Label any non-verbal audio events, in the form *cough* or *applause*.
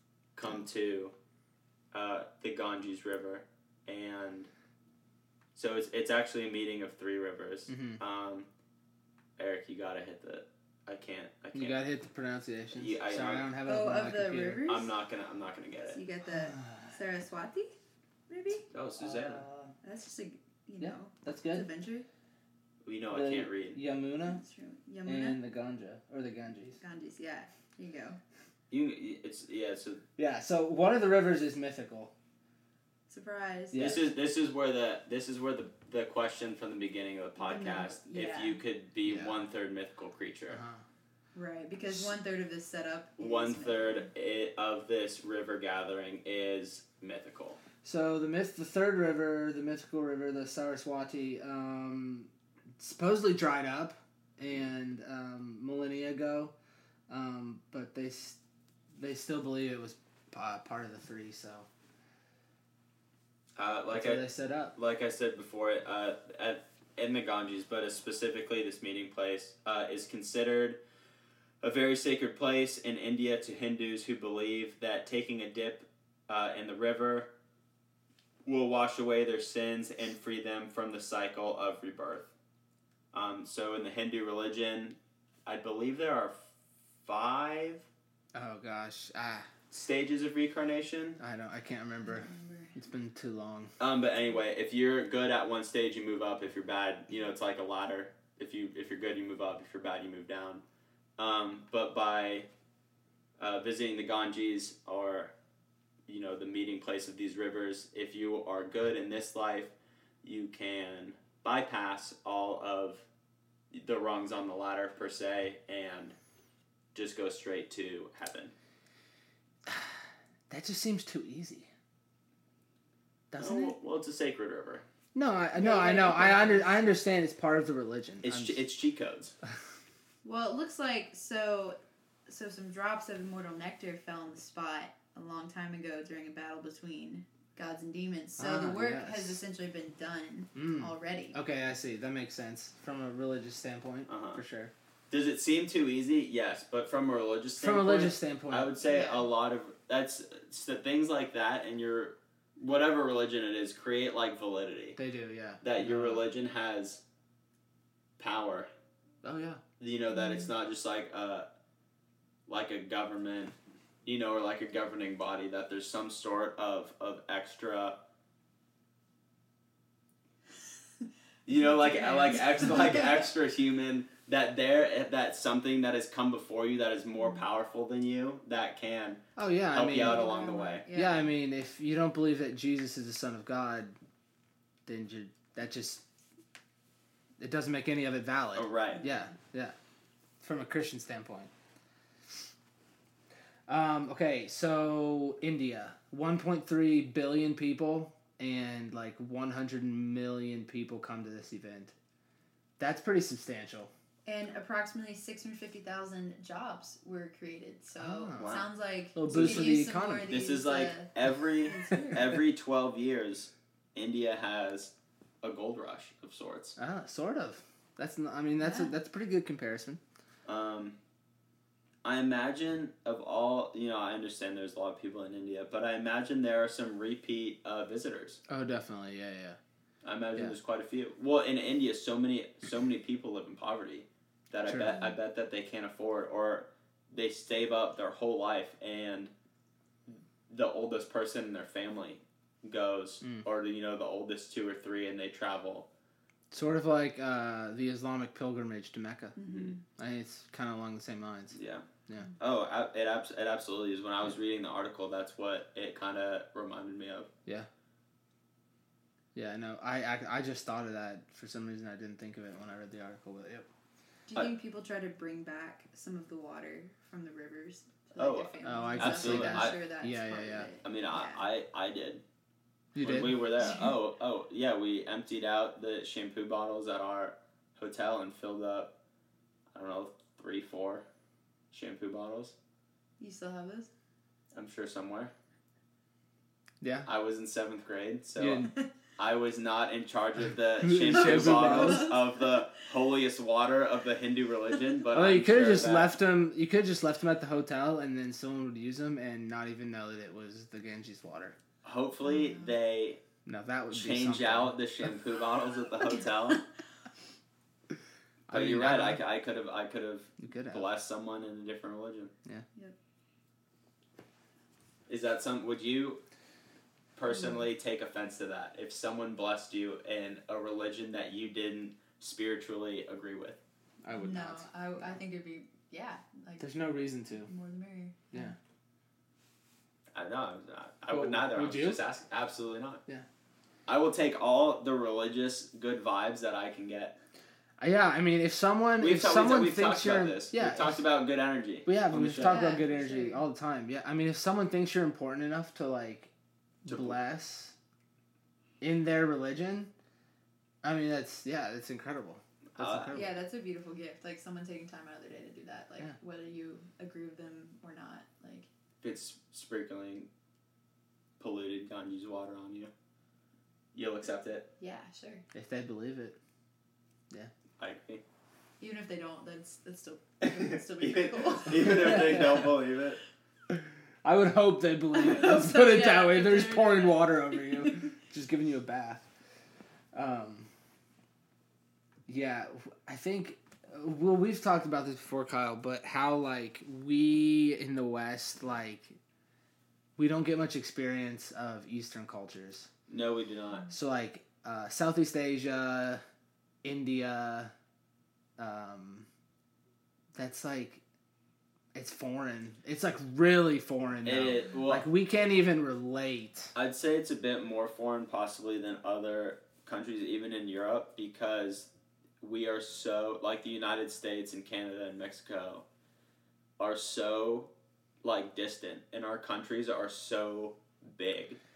come to uh, the Ganges River, and so it's it's actually a meeting of three rivers. hmm Um, Eric, you gotta hit the. I can't. I can't. You gotta hit the pronunciation. You- I- Sorry, I don't have it up Oh, on my of the computer. rivers. I'm not gonna. I'm not gonna get So it. you get the Saraswati, maybe. Oh, Susanna, Uh, That's just a you know Yeah, that's it's good. adventure. we know I the can't read. Yamuna That's true. Yamuna, and the Ganja or the Ganges. Ganges. Yeah, here you go. You. It's yeah. So Yeah. So one of the rivers is mythical. Surprise. Yeah. This is this is where the this is where the the question from the beginning of the podcast. No, yeah. If you could be Yeah. one third mythical creature, Right, because one third of this setup. is one third i- of this river gathering is mythical. So the myth, the third river, the mythical river, the Saraswati, um, supposedly dried up and um, millennia ago, um, but they s- they still believe it was uh, part of the three. So Uh, like that's what I they set up. like I said before, uh, at in the Ganges, but uh, specifically this meeting place uh, is considered a very sacred place in India to Hindus who believe that taking a dip uh, in the river will wash away their sins and free them from the cycle of rebirth. Um, so in the Hindu religion, I believe there are five Oh gosh, ah, stages of reincarnation. I don't, I can't I don't remember. remember. It's been too long. Um, but anyway, if you're good at one stage, you move up. If you're bad, you know it's like a ladder. If you if you're good, you move up. If you're bad, you move down. Um, but by uh, visiting the Ganges or you know the meeting place of these rivers, if you are good in this life, you can bypass all of the rungs on the ladder per se and just go straight to heaven. That just seems too easy, doesn't Oh, well, it? well, it's a sacred river. No, I Yeah, no, I yeah, know. yeah. I under, I understand it's part of the religion. *laughs* It's I'm- it's cheat codes. Well, it looks like so so some drops of immortal nectar fell on the spot a long time ago during a battle between gods and demons. So the Ah, work yes. has essentially been done Mm. already. Okay, I see. That makes sense from a religious standpoint, Uh-huh. for sure. Does it seem too easy? Yes, but from a religious From a standpoint, religious standpoint, I would say Yeah. a lot of that's it's the things like that and your whatever religion it is create like validity they do. Yeah. that your religion has power. Oh yeah. You know that it's not just like a like a government, you know, or like a governing body that there's some sort of of extra you know like like extra like extra human that there that something that has come before you that is more powerful than you that can Oh yeah. I help mean, you out Yeah. along the way. yeah. I mean, if you don't believe that Jesus is the Son of God, then you that just it doesn't make any of it valid. Oh, right. Yeah, yeah. From a Christian standpoint. Um, okay, so India, 1.3 billion people, and like 100 million people come to this event. That's pretty substantial. And approximately 650,000 jobs were created. So Oh. it Wow. sounds like Little we boost could for the use some more economy. of This these, is like uh, every it's weird. every 12 years India has a gold rush of sorts. *laughs* Ah, sort of. That's n- I mean that's a, Yeah. that's a pretty good comparison. Um I imagine of all, you know, I understand there's a lot of people in India, but I imagine there are some repeat uh, visitors. Oh, definitely. Yeah, yeah. I imagine Yeah. there's quite a few. Well, in India, so many so many people live in poverty that True. I bet I bet that they can't afford or they save up their whole life and the oldest person in their family goes Mm. or you know the oldest two or three and they travel Sort of like uh, the Islamic pilgrimage to Mecca. Mhm. I mean, it's kind of along the same lines. Yeah. Yeah. Oh, ab- it abs- it absolutely is. When I was reading the article, that's what it kind of reminded me of. Yeah, no, I, I I just thought of that for some reason. I didn't think of it when I read the article, but yep. Do you I- think people try to bring back some of the water from the rivers? To, Oh, like, their families oh, I and can stuff? see Like, that. I'm sure that's Yeah, yeah, part of yeah. it. I mean, I, I, I did. You when did. we *laughs* were there. Oh, oh, yeah. We emptied out the shampoo bottles at our hotel and filled up. I don't know, three, four shampoo bottles. You still have those? I'm sure somewhere. Yeah. I was in seventh grade, so You- I was not in charge of the *laughs* Shampoo shampoo bottles bottles. of the holiest water of the Hindu religion. But Oh, I'm you could have sure just that- left them. You could have just left them at the hotel, and then someone would use them and not even know that it was the Ganges water. Hopefully, they No, that would be change something. out *laughs* the shampoo bottles at the hotel. I But mean, you're right. don't I, know. c- I could have I could have you could have. blessed someone in a different religion. Yeah. Yep. Is that some? Would you personally take offense to that if someone blessed you in a religion that you didn't spiritually agree with? I would no, not. I, I think it'd be, yeah, like There's no reason to. more the merrier. Yeah. I know. I, was not, I Well, would neither. I would was you? just asking. Absolutely not. Yeah. I will take all the religious good vibes that I can get. Uh, Yeah, I mean, if someone, We've, if ta- we've ta- someone we've thinks talked you're, about this. yeah, we've talked if- about good energy. we have, on the we've show. talked about Yeah, good for energy sure. all the time. Yeah, I mean, if someone thinks you're important enough to like To- bless in their religion, I mean, that's yeah, that's incredible. That's Uh, incredible. Yeah, that's a beautiful gift. Like someone taking time out of their day to do that. Like Oh. Yeah. whether you agree with them or not. Like if it's sprinkling polluted Ganges water on you, you'll accept it. yeah, sure. If they believe it. I *laughs* agree. Even if they don't, that's *laughs* that's still that's still pretty even, cool. *laughs* even if they *laughs* don't believe it. I would hope they believe it. Let's So, put it yeah, that way. if They're they're just pouring not- *laughs* water over you, just giving you a bath. Um, yeah, I think. Well, we've talked about this before, Kyle, but how like we in the West, like we don't get much experience of Eastern cultures. No, we do not. So like uh, Southeast Asia, India, um, that's like it's foreign. It's like really foreign. Though. It, well, Like we can't even relate. I'd say it's a bit more foreign, possibly, than other countries, even in Europe, because we are so like the United States and Canada and Mexico are so like distant, and our countries are so big.